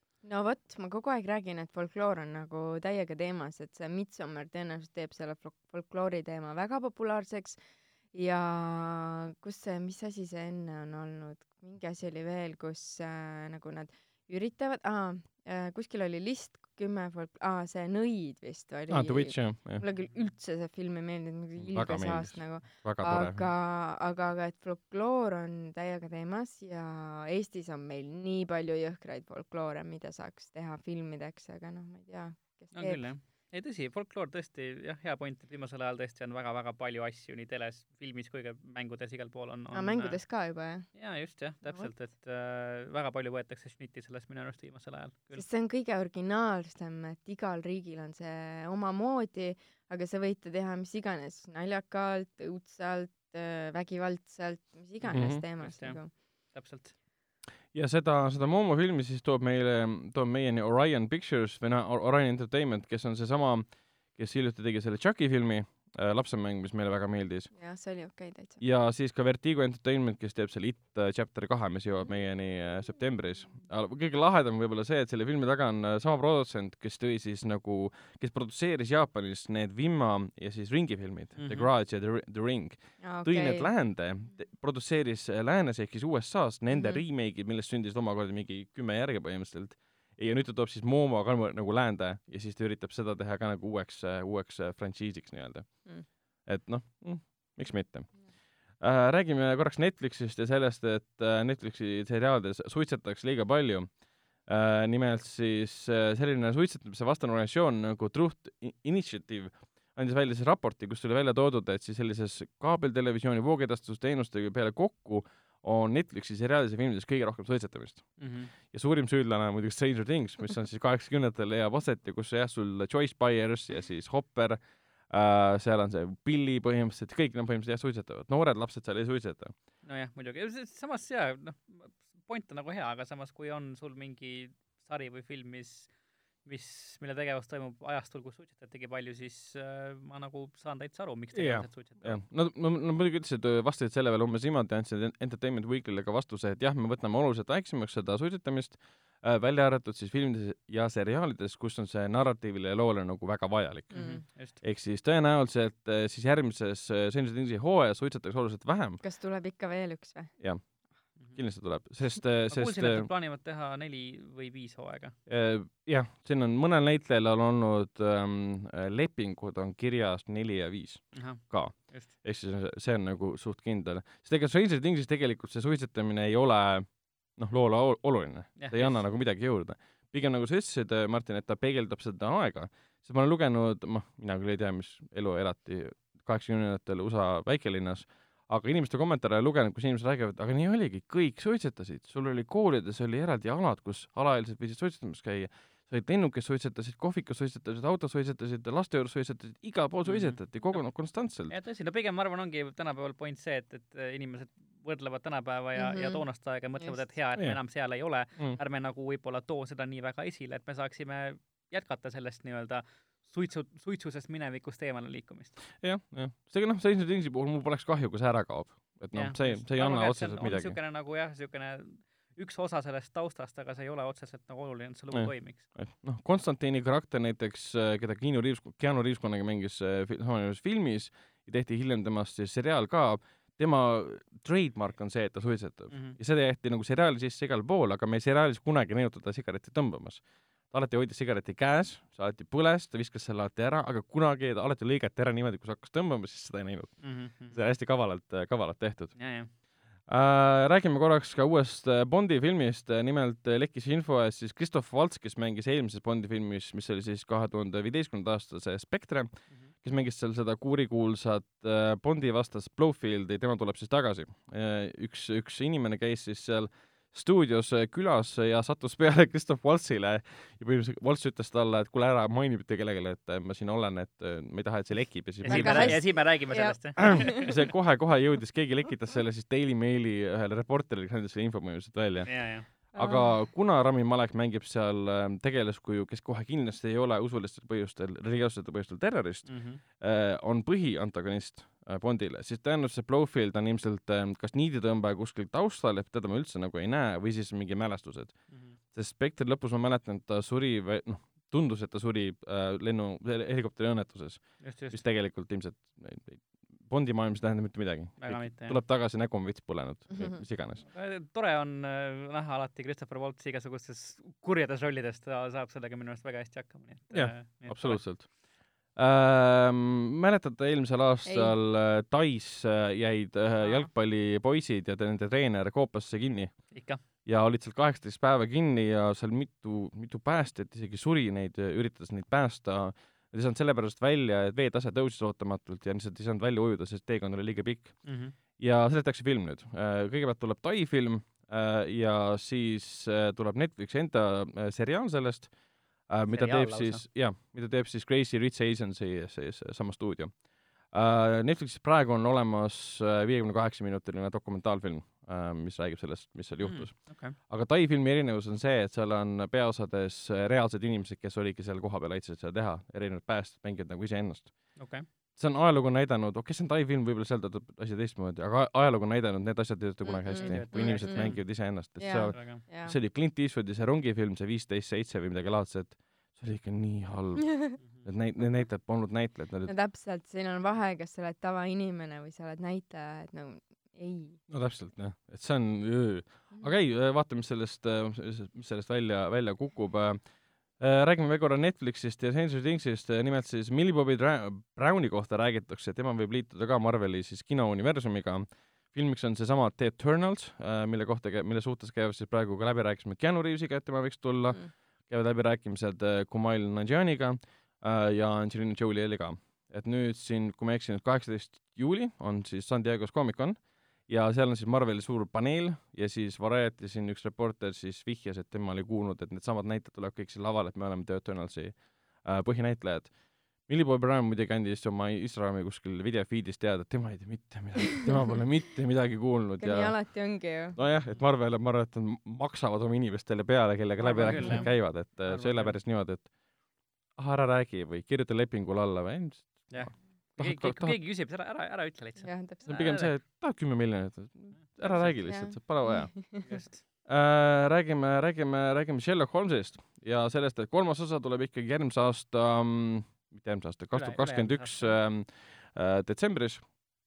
No vot, ma kogu aeg räägin, et folkloor on nagu täiega teemas, et see Midsommar tõenäoliselt teeb selle folkloori teema väga populaarseks. Ja kus see, mis asi see enne on olnud, mingi asi oli veel, kus äh, nagu nad üritavad, aa kuskil oli list kümme folk-, aa, see Nõid vist oli. aa, The Witch, jah. mulle küll üldse see film ei meeldinud, nagu ilge saast nagu. aga, aga, aga, aga et folkloor on täiega teemas ja Eestis on meil nii palju jõhkraid folkloore, mida saaks teha filmideks, aga noh, ma ei tea, kes on teeb. küll, jah ei tõsi, folkloor tõesti jah, hea point, et viimasel ajal tõesti on väga-väga palju asju nii teles, filmis kui ka mängudes igal pool on, on. mängudes ka juba jah? jaa, just jah, täpselt, et äh, väga palju võetakse šnitti sellest minu arust viimasel ajal. sest see on kõige originaalsem, et igal riigil on see omamoodi, aga sa võid teha mis iganes, naljakalt, õudsalt, äh, vägivaldselt, mis iganes mm -hmm, teemas nagu. täpselt ja seda, seda Momo filmi siis toob meile, toob meieni Orion Pictures või noh, Orion Entertainment, kes on seesama, kes hiljuti tegi selle Chucky filmi lapsemäng, mis meile väga meeldis. jah, see oli okei okay, täitsa. ja siis ka Vertigo Entertainment, kes teeb selle It äh, chapter kahe, mis jõuab meieni äh, septembris. kõige lahedam võib-olla see, et selle filmi taga on äh, sama produtsent, kes tõi siis nagu, kes produtseeris Jaapanis need Vimma ja siis Ringi filmid mm, -hmm. The mhm. Grudge ja The, The Ring okay.. tõi need läände, produtseeris äh, läänes ehk siis USA-s nende mm -hmm. remake'id, millest sündis omakorda mingi kümme järge põhimõtteliselt ja nüüd ta toob siis Momo ka nagu läände ja siis ta üritab seda teha ka nagu uueks, uueks frantsiisiks nii-öelda mm.. et noh mm,, miks mitte äh,. räägime korraks Netflixist ja sellest, et äh, Netflixi seriaalides suitsetatakse liiga palju äh,. nimelt siis äh, selline suitsetamise vastane organisatsioon nagu Truth Initiative andis välja siis raporti, kus tuli välja toodud, et siis sellises kaabeltelevisiooni voogedastusteenustega peale kokku äh, on Netflixi seriaalides ja filmides kõige rohkem suitsetamist mm. -hmm. ja suurim süüdlane on muidugi Stranger Things, mis on siis kaheksakümnendatel leiab aset ja kus jah, sul Joyce Byers ja siis Hopper äh,, seal on see Billy põhimõtteliselt, kõik nad põhimõtteliselt jah, suitsetavad, noored lapsed seal ei suitseta. nojah, muidugi, samas jaa, noh, point on nagu hea, aga samas kui on sul mingi sari või film, mis mis, mille tegevus toimub ajastul, kus suitsetatigi palju, siis äh, ma nagu saan täitsa aru, miks tegelased suitsetavad. no, no, no muidugi ütlesid, vastasid selle veel umbes niimoodi, andsid Entertainment Weekly'le ka vastuse, et jah, me võtame oluliselt väiksemaks seda suitsetamist äh,, välja arvatud siis filmides ja seriaalides, kus on see narratiivile ja loole nagu väga vajalik mm. -hmm. ehk siis tõenäoliselt äh, siis järgmises äh, Stranger Thingsi hooajas suitsetatakse oluliselt vähem. kas tuleb ikka veel üks või? jah kindlasti tuleb, sest, sest kuulsin, et nad plaanivad teha neli või viis hooaega. Äh, jah, siin on mõnel näitlejal on olnud ähm, lepingud on kirjas neli ja viis Aha, ka. ehk siis see on nagu suht kindel. sest ega Stranger Thingsis tegelikult see suitsetamine ei ole noh, loole oluline, ta ei anna nagu midagi juurde. pigem nagu sa ütlesid, Martin, et ta peegeldab seda aega, sest ma olen lugenud, noh, mina küll ei tea, mis elu elati kaheksakümnendatel USA väikelinnas aga inimeste kommentaare lugenud, kus inimesed räägivad, aga nii oligi, kõik suitsetasid, sul oli koolides oli eraldi alad, kus alaealised võisid suitsetamas käia, sa olid lennukis suitsetasid, kohvikus suitsetasid, autos suitsetasid, laste juures suitsetasid, igal pool mhm. suitsetati kogu no, konstantselt. ja tõsi, no pigem ma arvan, ongi tänapäeval point see, et, et inimesed võrdlevad tänapäeva ja mm, -hmm. ja toonast aega ja mõtlevad, et hea, et me enam seal ei ole mm., ärme nagu võib-olla too seda nii väga esile, et me saaksime jätkata sellest nii-öelda suitsu, suitsusest minevikust eemale liikumist ja,. jah, jah. seega noh, Stranger Thingsi puhul mul poleks kahju, kui see ära kaob. et noh, see, see ei anna otseselt midagi. niisugune nagu jah, niisugune üks osa sellest taustast, aga see ei ole otseselt nagu oluline, et see lugu toimiks. noh, Konstantini karakter näiteks, äh, keda Keanu Reaves, Keanu Reaves kunagi mängis äh, samanimes filmis ja tehti hiljem temast siis seriaal ka, tema trademark on see, et ta suitsetab mm. -hmm. ja seda jäeti nagu seriaali sisse igal pool, aga me seriaalis kunagi ei näinud teda sigareti tõmbamas ta alati hoidis sigareti käes, see alati põles, ta viskas selle alati ära, aga kunagi ta alati lõigati ära niimoodi, kui sa hakkas tõmbama, siis seda ei näinud mm. -hmm. see on hästi kavalalt, kavalalt tehtud. Äh, räägime korraks ka uuest äh, Bondi filmist, nimelt äh, lekkis info, et siis Christoph Waltz, kes mängis eelmises Bondi filmis, mis oli siis kahe tuhande viieteistkümnenda aasta see Spectre mm, -hmm. kes mängis seal seda kuurikuulsat äh, Bondi vastast Blowfieldi, tema tuleb siis tagasi äh,. üks, üks inimene käis siis seal stuudios äh, külas ja sattus peale Christoph Waltzile ja põhimõtteliselt Waltz ütles talle, et kuule ära maini mitte kellelegi, et äh, ma siin olen, et äh, ma ei taha, et see lekib ja siis ja me, ja siin me räägime sellest, ja see kohe-kohe jõudis, keegi lekitas selle siis Daily Maili ühele reporterile, kes andis selle info põhimõtteliselt välja. aga kuna Rami Malek mängib seal tegelaskuju, kes kohe kindlasti ei ole usulistel põhjustel, religioossetel põhjustel terrorist mm, -hmm. on põhiantagonist Bondile, siis tõenäoliselt see Blowfield on ilmselt ähm, kas niiditõmbaja kuskil taustal, et teda me üldse nagu ei näe, või siis mingi mälestused mm. -hmm. sest Spectri lõpus ma mäletan, et ta suri või noh, tundus, et ta suri äh, lennu, helikopteri õnnetuses, mis tegelikult ilmselt Bondi maailmas ei tähenda mitte midagi. tuleb tagasi, nägu on veits põlenud mm, -hmm. mis iganes. Äh, tore on äh, näha alati Christopher Waltzi igasugustes kurjades rollides, ta saab sellega minu arust väga hästi hakkama, nii et jah äh,, absoluutselt ähm,. mäletate, eelmisel aastal ei. Äh, Tais äh, jäid äh, jalgpallipoisid ja nende treener koopasse kinni? ikka. ja olid seal kaheksateist päeva kinni ja seal mitu, mitu päästjat isegi suri neid, üritades neid päästa. Nad ei saanud sellepärast välja, et veetase tõusis ootamatult ja lihtsalt ei saanud välja ujuda, sest teekond oli liiga pikk mm. -hmm. ja sellest tehakse film nüüd. kõigepealt tuleb Tai film ja siis tuleb Netflixi enda seriaal sellest äh,, mida teeb lausa. siis, jah, mida teeb siis Crazy Rich Asiansi siis sama stuudio äh,. Netflixis praegu on olemas äh, viiekümne kaheksa minutiline dokumentaalfilm äh,, mis räägib sellest, mis seal juhtus mm,. Okay. aga Tai filmi erinevus on see, et seal on peaosades äh, reaalsed inimesed, kes olidki seal kohapeal, aitasid seda teha, erinevad päästjad mängivad nagu iseennast okay see on ajalugu näidanud, okei okay,, see on Tai film, võib-olla seal töötab asi teistmoodi, aga ajalugu on näidanud, need asjad ei tööta kunagi mm, hästi mm, -hmm. kui inimesed mm -hmm. mängivad iseennast, et yeah. see, see oli Clint Eastwoodi see rongifilm, see viisteist seitse või midagi laadset, see oli ikka nii halb et neid, need näitlejad polnud näitlejad. no täpselt, siin on vahe, kas sa oled tavainimene või sa oled näitleja, et no ei. no täpselt jah, et see on, aga ei, vaata, mis sellest, mis sellest välja, välja kukub Äh, räägime veel korra Netflixist ja Stranger Thingsist, äh, nimelt siis Millie Bobby Browni kohta räägitakse, et tema võib liituda ka Marveli siis kinouniversumiga. filmiks on seesama The Eternals, äh, mille kohta, mille suhtes käivad siis praegu ka läbirääkimised Keanu Reavesiga, et tema võiks tulla mm., käivad läbirääkimised Kumail Nanjianiga ja Angelina Jolie'ga. et nüüd siin, kui ma ei eksi, nüüd kaheksateist juuli on siis San Diego's Comic-Con ja seal on siis Marveli suur paneel ja siis Variety siin üks reporter siis vihjas, et tema oli kuulnud, et needsamad näitlejad tulevad kõik siin lavale, et me oleme The Eternalsi äh, põhinäitlejad. Millie Bobby Brown muidugi andis oma Instagrami kuskil video feed'is teada, et tema ei tea mitte midagi, tema pole mitte midagi kuulnud ja nii alati ongi ju. nojah, et Marvel, ma arvan, et nad maksavad oma inimestele peale, kellega läbirääkimised käivad, et äh, see ei ole päris niimoodi, et ah, ära räägi või kirjuta lepingule alla või jah keegi, keegi küsib, ära, ära, ära ütle lihtsalt. jah, täpselt. pigem see, et tahad kümme miljonit, ära räägi lihtsalt, pole vaja. just äh,. räägime, räägime, räägime Sherlock Holmesist ja sellest, et kolmas osa tuleb ikkagi järgmise aasta ähm,, mitte järgmise aasta, kaks tuhat kakskümmend üks ähm, äh, detsembris